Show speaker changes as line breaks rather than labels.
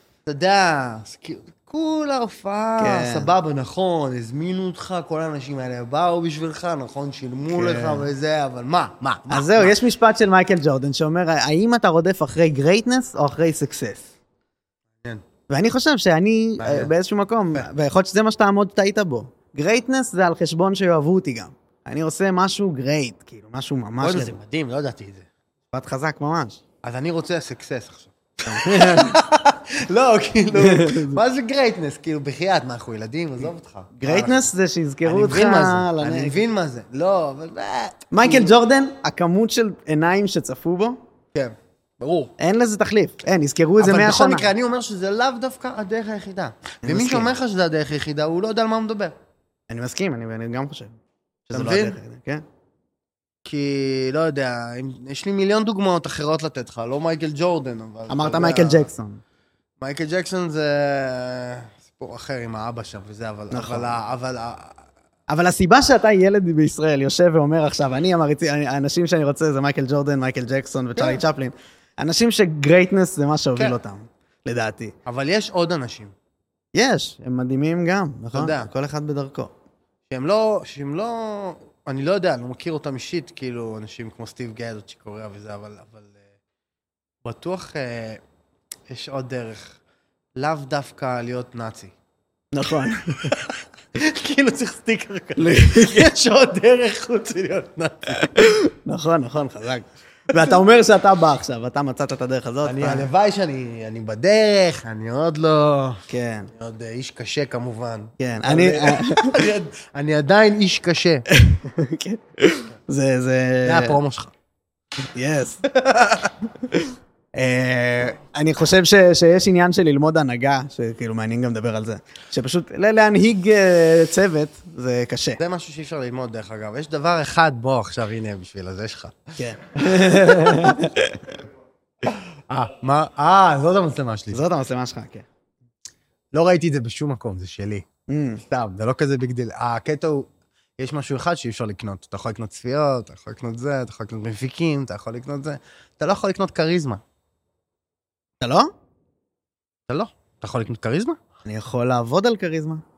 אתה יודע, זה כאילו, כולה הופעה,
כן.
סבבה, נכון, הזמינו אותך, כל האנשים האלה באו בשבילך, נכון, שילמו
כן.
לך וזה, אבל מה, מה, מה?
אז זהו, יש משפט של מייקל ג'ורדן שאומר, האם אתה רודף אחרי גרייטנס או אחרי סקסס?
כן.
ואני חושב שאני אה,
מעניין.
באיזשהו מקום, ויכול להיות שזה מה שאתה עמוד טעית בו. גרייטנס זה על חשבון שיאהבו אותי גם. אני עושה משהו גרייט, כאילו, משהו ממש...
בוא'נה,
גדול.
זה מדהים, לא ידעתי את זה.
משפט חזק ממש.
אז אני רוצה סקסס עכשיו. לא, כאילו, מה זה גרייטנס? כאילו, בחייאת, מה, אנחנו ילדים? עזוב אותך.
גרייטנס זה שיזכרו
אני
אותך...
מבין מה זה,
לנ-
אני מבין מה זה. לא, אבל... אה,
מייקל ג'ורדן, הכמות של עיניים שצפו בו,
כן, ברור.
אין לזה תחליף. אין, יזכרו את זה
אבל
מאה
בכל
שנה.
מקרה, אני אומר שזה לאו דווקא הדרך היחידה. ומי
מסכים.
שאומר לך שזה הדרך היחידה, הוא לא יודע על מה הוא מדבר.
אני מסכים, אני אני גם חושב. שזה לא
מבין?
הדרך, היחידה, כן?
כי, לא יודע, אם- יש לי מיליון דוגמאות אחרות לתת לך, לא מייקל ג'ורדן, אבל... אתה
אמרת
יודע,
מייקל ג'קסון.
מייקל ג'קסון זה סיפור אחר עם האבא שם וזה, אבל...
נכון.
אבל, ה- אבל ה-
אבל הסיבה שאתה ילד בישראל יושב ואומר עכשיו, אני המריצי, אני- האנשים שאני רוצה זה מייקל ג'ורדן, מייקל ג'קסון וצ'ארלי
כן.
צ'פלין. אנשים שגרייטנס זה מה שהוביל
כן.
אותם, לדעתי.
אבל יש עוד אנשים,
יש, הם מדהימים גם, נכון?
יודע.
כל אחד בדרכו.
שהם לא... שהם לא... אני לא יודע, אני לא מכיר אותם אישית, כאילו, אנשים כמו סטיב גאדות שקורע וזה, אבל... אבל אה, בטוח אה, יש עוד דרך. לאו דווקא להיות נאצי.
נכון.
כאילו צריך סטיקר כזה. יש עוד דרך חוץ מלהיות נאצי.
נכון, נכון, חזק. ואתה אומר שאתה בא עכשיו, אתה מצאת את הדרך הזאת.
אני,
אתה-
הלוואי שאני אני בדרך, אני עוד לא...
כן,
אני עוד אה, איש קשה כמובן.
כן. אני...
אני עד- אני עדיין איש קשה.
אה,
כן. זה, זה...
זה הפרומו שלך.
יס. אה, אני חושב ש, שיש עניין של ללמוד הנהגה, שכאילו מעניין גם לדבר על זה. שפשוט ל- להנהיג אה, צוות זה קשה.
זה משהו שאי אפשר ללמוד דרך אגב. יש דבר אחד, בוא עכשיו, הנה, בשביל הזה שלך.
כן.
אה, מה? אה, זאת המצלמה שלי.
זאת המצלמה שלך, כן.
לא ראיתי את זה בשום מקום, זה שלי.
אמ,
סתם, זה לא כזה ביג דיל. הקטע הוא, יש משהו אחד שאי אפשר לקנות. אתה יכול לקנות צפיות, אתה יכול לקנות זה, אתה יכול לקנות מפיקים, אתה יכול לקנות זה. אתה לא יכול לקנות כריזמה.
אתה לא?
אתה לא. אתה יכול לקנות כריזמה?
אני יכול לעבוד על כריזמה.